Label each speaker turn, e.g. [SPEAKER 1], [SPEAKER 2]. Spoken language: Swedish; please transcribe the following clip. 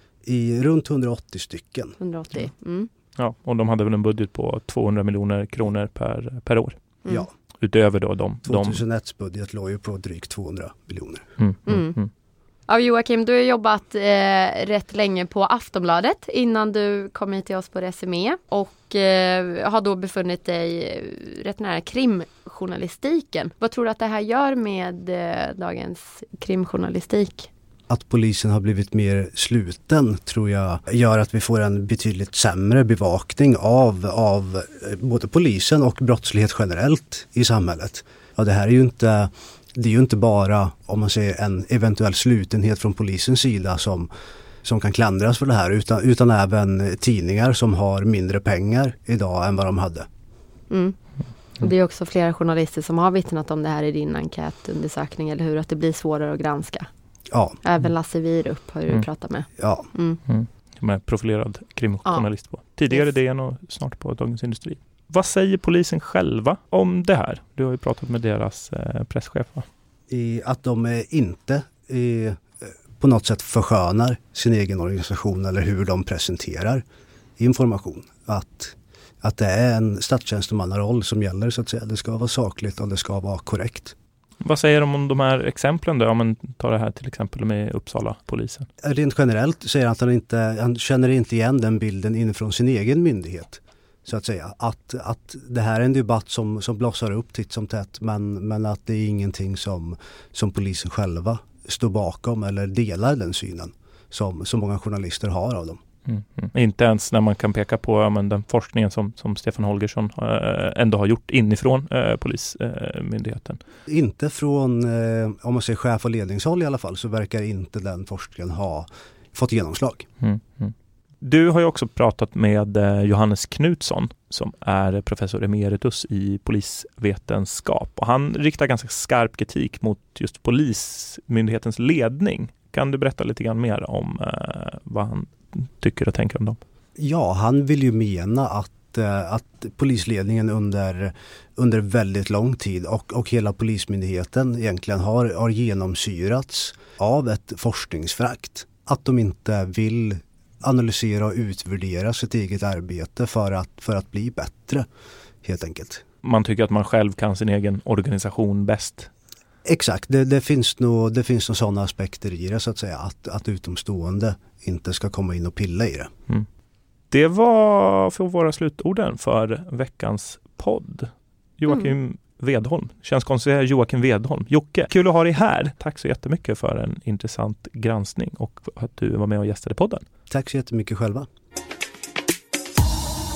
[SPEAKER 1] I runt 180 stycken.
[SPEAKER 2] 180. Mm.
[SPEAKER 3] Ja, och de hade väl en budget på 200 miljoner kronor per, per år.
[SPEAKER 1] Ja.
[SPEAKER 3] Utöver då de...
[SPEAKER 1] 2001 budget låg ju på drygt 200 miljoner. Mm,
[SPEAKER 2] mm, mm. mm. Ja, Joakim, du har jobbat eh, rätt länge på Aftonbladet innan du kom hit till oss på Resumé och eh, har då befunnit dig rätt nära krimjournalistiken. Vad tror du att det här gör med eh, dagens krimjournalistik?
[SPEAKER 1] Att polisen har blivit mer sluten tror jag gör att vi får en betydligt sämre bevakning av, av eh, både polisen och brottslighet generellt i samhället. Ja, det här är ju inte det är ju inte bara om man säger en eventuell slutenhet från polisens sida som, som kan klandras för det här utan, utan även tidningar som har mindre pengar idag än vad de hade.
[SPEAKER 2] Mm. Det är också flera journalister som har vittnat om det här i din enkätundersökning, eller hur? Att det blir svårare att granska.
[SPEAKER 1] Ja.
[SPEAKER 2] Även Lasse Wierup har du mm. pratat med.
[SPEAKER 1] Ja.
[SPEAKER 3] Mm. Mm. Med profilerad krimjournalist ja. på. Tidigare yes. DN och snart på Dagens Industri. Vad säger polisen själva om det här? Du har ju pratat med deras eh, presschef. Va?
[SPEAKER 1] I att de inte i, på något sätt förskönar sin egen organisation eller hur de presenterar information. Att, att det är en statstjänstemannaroll som gäller så att säga. Det ska vara sakligt och det ska vara korrekt.
[SPEAKER 3] Vad säger de om de här exemplen då? Om man tar det här till exempel med Uppsala polisen.
[SPEAKER 1] Rent generellt säger han att han inte han känner inte igen den bilden inifrån sin egen myndighet. Så att säga. Att, att det här är en debatt som, som blossar upp titt som tätt men, men att det är ingenting som, som polisen själva står bakom eller delar den synen som, som många journalister har av dem.
[SPEAKER 3] Mm, mm. Inte ens när man kan peka på ja, men den forskningen som, som Stefan Holgersson äh, ändå har gjort inifrån äh, Polismyndigheten.
[SPEAKER 1] Äh, inte från, om man säger chef och ledningshåll i alla fall, så verkar inte den forskningen ha fått genomslag. Mm, mm.
[SPEAKER 3] Du har ju också pratat med Johannes Knutsson som är professor emeritus i polisvetenskap och han riktar ganska skarp kritik mot just Polismyndighetens ledning. Kan du berätta lite grann mer om vad han tycker och tänker om dem?
[SPEAKER 1] Ja, han vill ju mena att, eh, att polisledningen under, under väldigt lång tid och, och hela Polismyndigheten egentligen har, har genomsyrats av ett forskningsfrakt. Att de inte vill analysera och utvärdera sitt eget arbete för att, för att bli bättre helt enkelt.
[SPEAKER 3] Man tycker att man själv kan sin egen organisation bäst?
[SPEAKER 1] Exakt, det, det, finns nog, det finns nog sådana aspekter i det så att säga. Att, att utomstående inte ska komma in och pilla i det. Mm.
[SPEAKER 3] Det var för våra slutorden för veckans podd. Joakim, mm. Vedholm. Känns konstigt att säga Joakim Vedholm. Jocke, kul att ha dig här. Tack så jättemycket för en intressant granskning och att du var med och gästade podden.
[SPEAKER 1] Tack så jättemycket själva.